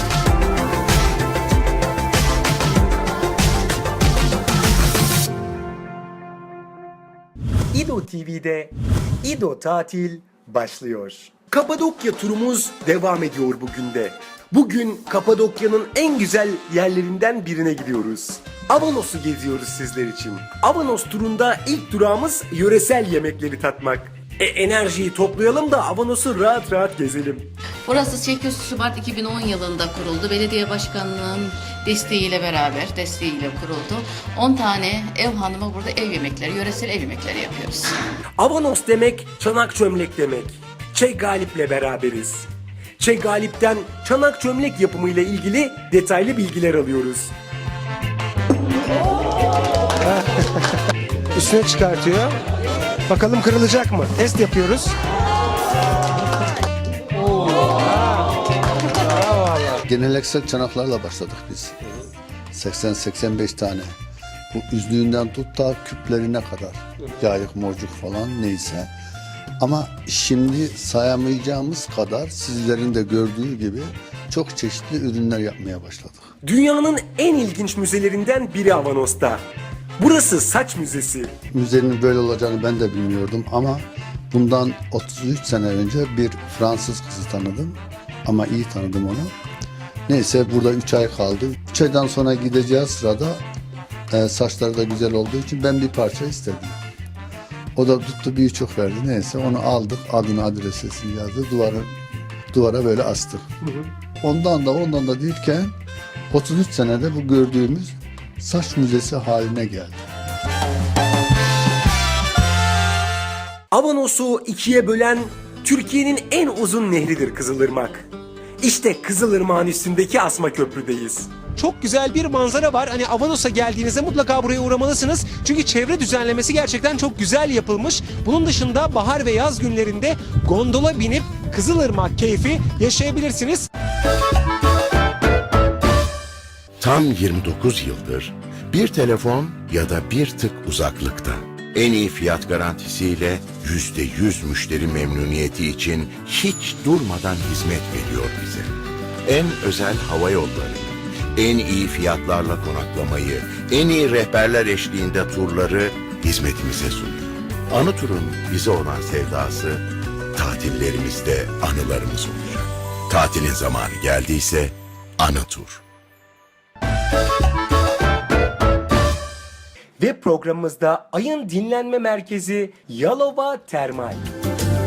İdo TV'de İdo Tatil başlıyor. Kapadokya turumuz devam ediyor bugün de. Bugün Kapadokya'nın en güzel yerlerinden birine gidiyoruz. Avanos'u geziyoruz sizler için. Avanos turunda ilk durağımız yöresel yemekleri tatmak. E, enerjiyi toplayalım da Avanos'u rahat rahat gezelim. Burası 8 Şubat 2010 yılında kuruldu. Belediye başkanının desteğiyle beraber, desteğiyle kuruldu. 10 tane ev hanımı burada ev yemekleri, yöresel ev yemekleri yapıyoruz. Avanos demek çanak çömlek demek. Çey Galip'le beraberiz. Çey Galip'ten çanak çömlek yapımıyla ilgili detaylı bilgiler alıyoruz. Üstüne çıkartıyor. Bakalım kırılacak mı? Test yapıyoruz. Geleneksel çanaklarla başladık biz. 80-85 tane. Bu üzlüğünden tut da küplerine kadar. Yayık, morcuk falan neyse. Ama şimdi sayamayacağımız kadar sizlerin de gördüğü gibi çok çeşitli ürünler yapmaya başladık. Dünyanın en ilginç müzelerinden biri Avanos'ta. Burası saç müzesi. Müzenin böyle olacağını ben de bilmiyordum ama bundan 33 sene önce bir Fransız kızı tanıdım. Ama iyi tanıdım onu. Neyse burada 3 ay kaldı. 3 aydan sonra gideceğiz sırada e, saçları da güzel olduğu için ben bir parça istedim. O da tuttu bir çok verdi. Neyse onu aldık. Adını adresini yazdı. Duvara, duvara böyle astık. Ondan da ondan da değilken 33 senede bu gördüğümüz saç müzesi haline geldi. Avanos'u ikiye bölen Türkiye'nin en uzun nehridir Kızılırmak. İşte Kızılırmak'ın üstündeki asma köprüdeyiz. Çok güzel bir manzara var. Hani Avanos'a geldiğinizde mutlaka buraya uğramalısınız. Çünkü çevre düzenlemesi gerçekten çok güzel yapılmış. Bunun dışında bahar ve yaz günlerinde gondola binip Kızılırmak keyfi yaşayabilirsiniz. Tam 29 yıldır bir telefon ya da bir tık uzaklıkta. En iyi fiyat garantisiyle %100 müşteri memnuniyeti için hiç durmadan hizmet veriyor bize. En özel hava yolları, en iyi fiyatlarla konaklamayı, en iyi rehberler eşliğinde turları hizmetimize sunuyor. Anı turun bize olan sevdası tatillerimizde anılarımız olacak. Tatilin zamanı geldiyse Anı Tur. Ve programımızda ayın dinlenme merkezi Yalova Termal.